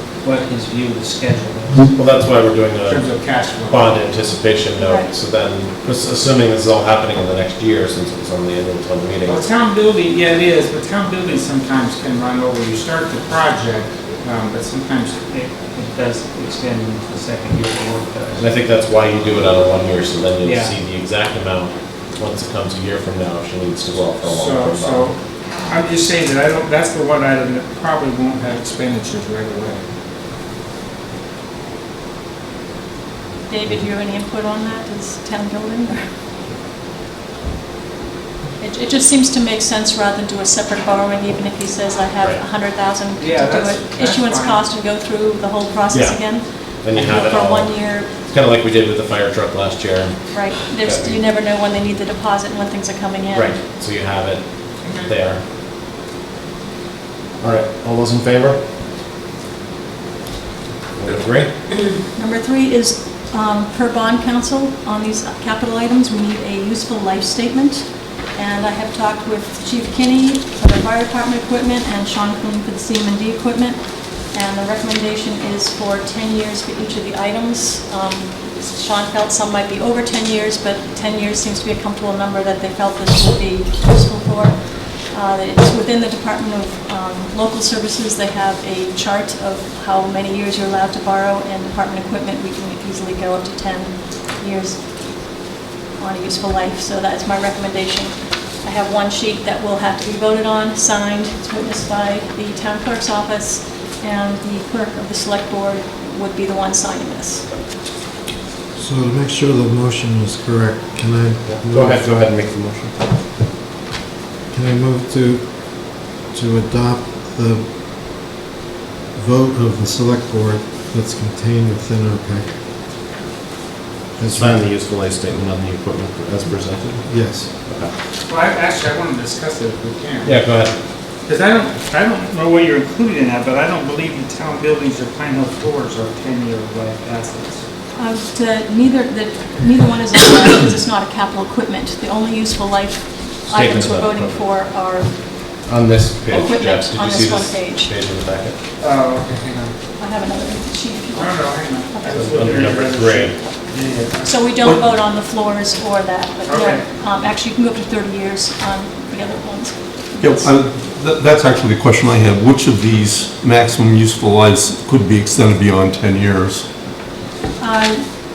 what his view of the schedule is well, that's why we're doing in terms a of cash flow. bond anticipation note, Right. so then, ass- assuming this is all happening in the next year, since it was on the annual town meeting. Well, town building, yeah, it is, but town buildings sometimes can run over, you start the project, um, but sometimes it it does extend into the second year of work. does. And I think that's why you do it out of one year, so then you'll Yeah. see the exact amount once it comes a year from now, if she needs to go out for a So, long-term so, bond. I'm just saying that I don't, that's the one item that probably won't have expenditures right away. David, do you have any input on that, this town building? or- It, it just seems to make sense rather than do a separate borrowing, even if he says I have Right. a hundred thousand to do Yeah, that's- it. that's Issuance fine. cost and go through the whole process Yeah. again. Then you have it For all, one year, it's kind of like we did with the fire truck last year. right, there's, Okay. you never know when they need the deposit and when things are coming in. Right, so you have it Mm-hmm. there. All right, all those in favor? We agree? Number three is, um, per bond council, on these capital items, we need a useful life statement. And I have talked with Chief Kinney for the fire department equipment and Sean Kuhn for the CMD equipment. And the recommendation is for 10 years for each of the items. Um, Sean felt some might be over 10 years, but 10 years seems to be a comfortable number that they felt this would be useful for. Uh, It's within the Department of um, Local Services, they have a chart of how many years you're allowed to borrow, and department equipment, we can easily go up to 10 years on a useful life, so that's my recommendation. I have one sheet that will have to be voted on, signed, it's witnessed by the town clerk's office, and the clerk of the select board would be the one signing this. So to make sure the motion is correct, can I? Go ahead, go ahead and make the motion. Can I move to, to adopt the vote of the select board that's contained within our packet? As Sign the written? useful life statement on the equipment as presented. Yes. Well, I- actually, I want to discuss it if we can. Yeah, go ahead. Because I don't, I don't know what you're including in that, but I don't believe the town buildings or Pine Hill floors are ten-year life assets. Uh, the- Neither, the- neither one is allowed because it's not a capital equipment. The only useful life items Statements we're about voting for equipment. are On this page, Equipment Jeff, did on you this see one this page. page in the packet? Oh, okay, hang on. I have another sheet. if you I don't know, want. hang on. I was looking Under at number another three. sheet. Yeah, yeah. So we don't vote on the floors or that, but Okay. they're, um, actually, you can go up to 30 years on the other ones. Yeah, uh, th- that's actually the question I have. Which of these maximum useful lives could be extended beyond 10 years? Uh,